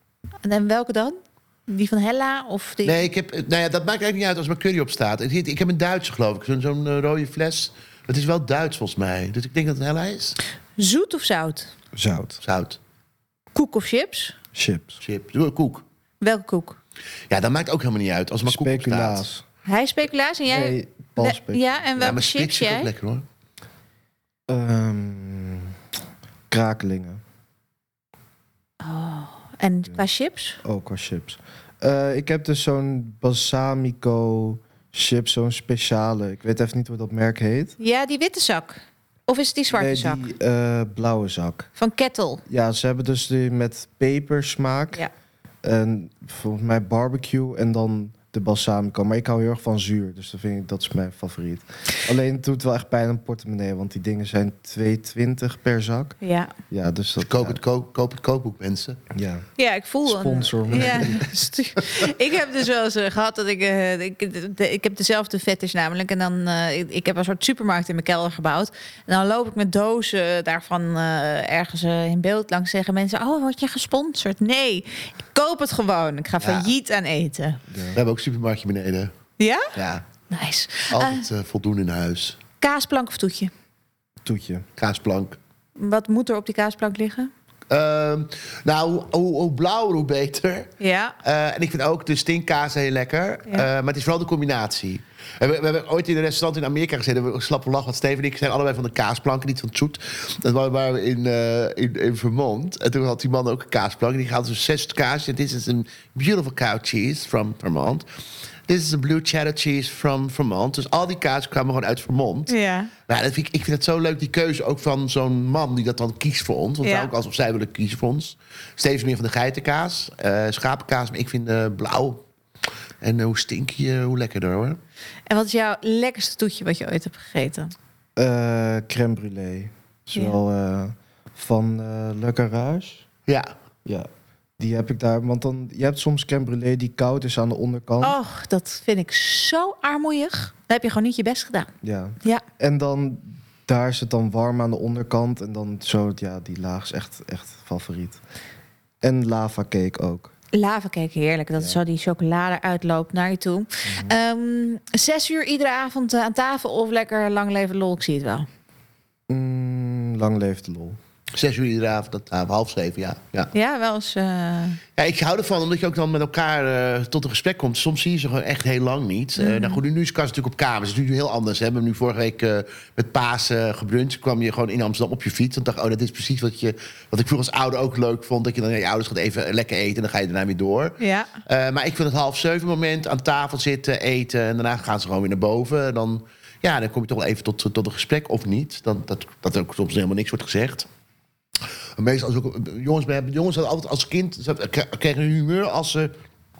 En, en welke dan? Die van Hella of die... Nee, ik heb, nou ja, dat maakt eigenlijk niet uit als mijn curry op staat. Ik, ik heb een Duitse, geloof ik. Zo'n zo'n, eh, rode fles. Het is wel Duits, volgens mij. Dus ik denk dat het hella is. Zoet of zout? Zout, Zout, Koek of chips? chips, chip, doe- koek. Welke koek? Ja, dat maakt ook helemaal niet uit als er maar koek op staat. speculaas. Hij is speculaas en jij... Nee, palspeculaas. Ja, en Ja, welke maar chips spits is ook jij? lekker, hoor. Ehm, krakelingen, Oh, En qua chips? ook als chips. Eh, ik heb dus zo'n balsamico chip, zo'n speciale. Ik weet even niet hoe dat merk heet. Ja, die witte zak. Of is het die zwarte nee, zak? die eh, blauwe zak. Van Kettle. Ja, ze hebben dus die met pepersmaak. Ja. En volgens mij barbecue en dan de balsamico. Maar ik hou heel erg van zuur, dus dat, vind ik, dat is mijn favoriet. Alleen het doet wel echt pijn aan de portemonnee, want die dingen zijn 2,20 per zak. Ja. Ja, dus dat... Koop het, koop, koop het kookboek, mensen. Ja, Ja, ik voel een- sponsor. me. Ja, stu- ik heb dus wel eens eh, gehad dat ik, eh, ik, de- de- ik heb dezelfde fetish namelijk. En dan, eh, ik, ik heb een soort supermarkt in mijn kelder gebouwd. En dan loop ik met dozen daarvan eh, ergens eh, in beeld langs. Zeggen mensen, oh, word je gesponsord? Nee, ik koop het gewoon. Ik ga Ja. failliet aan eten. We hebben ook een supermarktje beneden. Ja? Ja, Nice. Eh, altijd eh, voldoende in huis. kaasplank of toetje? Toetje. Kaasplank. Wat moet er op die kaasplank liggen? Ehm, nou, hoe, hoe, hoe blauwer, hoe beter. Ja. Eh, en ik vind ook de stinkkaas heel lekker. Ja. Eh, maar het is vooral de combinatie. En we, we hebben ooit in een restaurant in Amerika gezeten. We slappen lach, want Steven en ik zijn allebei van de kaasplanken, niet van het zoet. Dat wa- waren we in, eh, in, in Vermont. En toen had die man ook een kaasplank. En die gaat dus zes kaasjes. This is een beautiful cow cheese from Vermont. This is a blue cheddar cheese from Vermont. Dus al die kaas kwamen gewoon uit Vermont. Ja. Nou, dat vind ik, ik vind het zo leuk, die keuze ook van zo'n man die dat dan kiest voor ons. Want Ja. het is ook alsof zij willen kiezen voor ons. Steeds meer van de geitenkaas, eh, schapenkaas. Maar ik vind eh, blauw. En eh, hoe stink je, hoe lekkerder hoor. En wat is jouw lekkerste toetje wat je ooit hebt gegeten? Eh crème brûlée. Is Ja. wel eh, van eh Le Garage. Ja, Ja. Die heb ik daar, want dan, je hebt soms crème brûlée die koud is aan de onderkant. Oh. Och, dat vind ik zo armoeig. Dan heb je gewoon niet je best gedaan. Ja. Ja. En dan daar is het dan warm aan de onderkant. En dan zo, ja, die laag is echt, echt favoriet. En lava cake ook. Lavacake, heerlijk. Dat zo die chocolade eruit loopt naar je toe. Ehm, zes uur iedere avond eh, aan tafel of lekker lang leven lol. Ik zie het wel. Mm, lang leef de lol. zes uur iedere avond, dat, ah, half zeven, ja. ja. Ja, wel eens. eh, Ja, ik hou ervan, omdat je ook dan met elkaar eh, tot een gesprek komt. Soms zie je ze gewoon echt heel lang niet. Eh, nou goed, nu is Kast natuurlijk op kamers. Het is nu heel anders. Hè. We hebben nu vorige week eh, met Paas eh gebruncht. kwam je gewoon in Amsterdam op je fiets. En dacht, oh, dat is precies wat, je, wat ik vroeger als ouder ook leuk vond. Dat je dan naar je ouders gaat even lekker eten en dan ga je daarna weer door. ja. Eh, maar ik vind het half zeven moment aan tafel zitten, eten. En daarna gaan ze gewoon weer naar boven. En dan, ja, dan kom je toch wel even tot, tot een gesprek of niet. Dan, dat, dat er ook soms helemaal niks wordt gezegd. Maar meestal is ook, eh, jongens, we hebben- jongens hadden altijd als kind ze hadden- k- kregen hun humeur als ze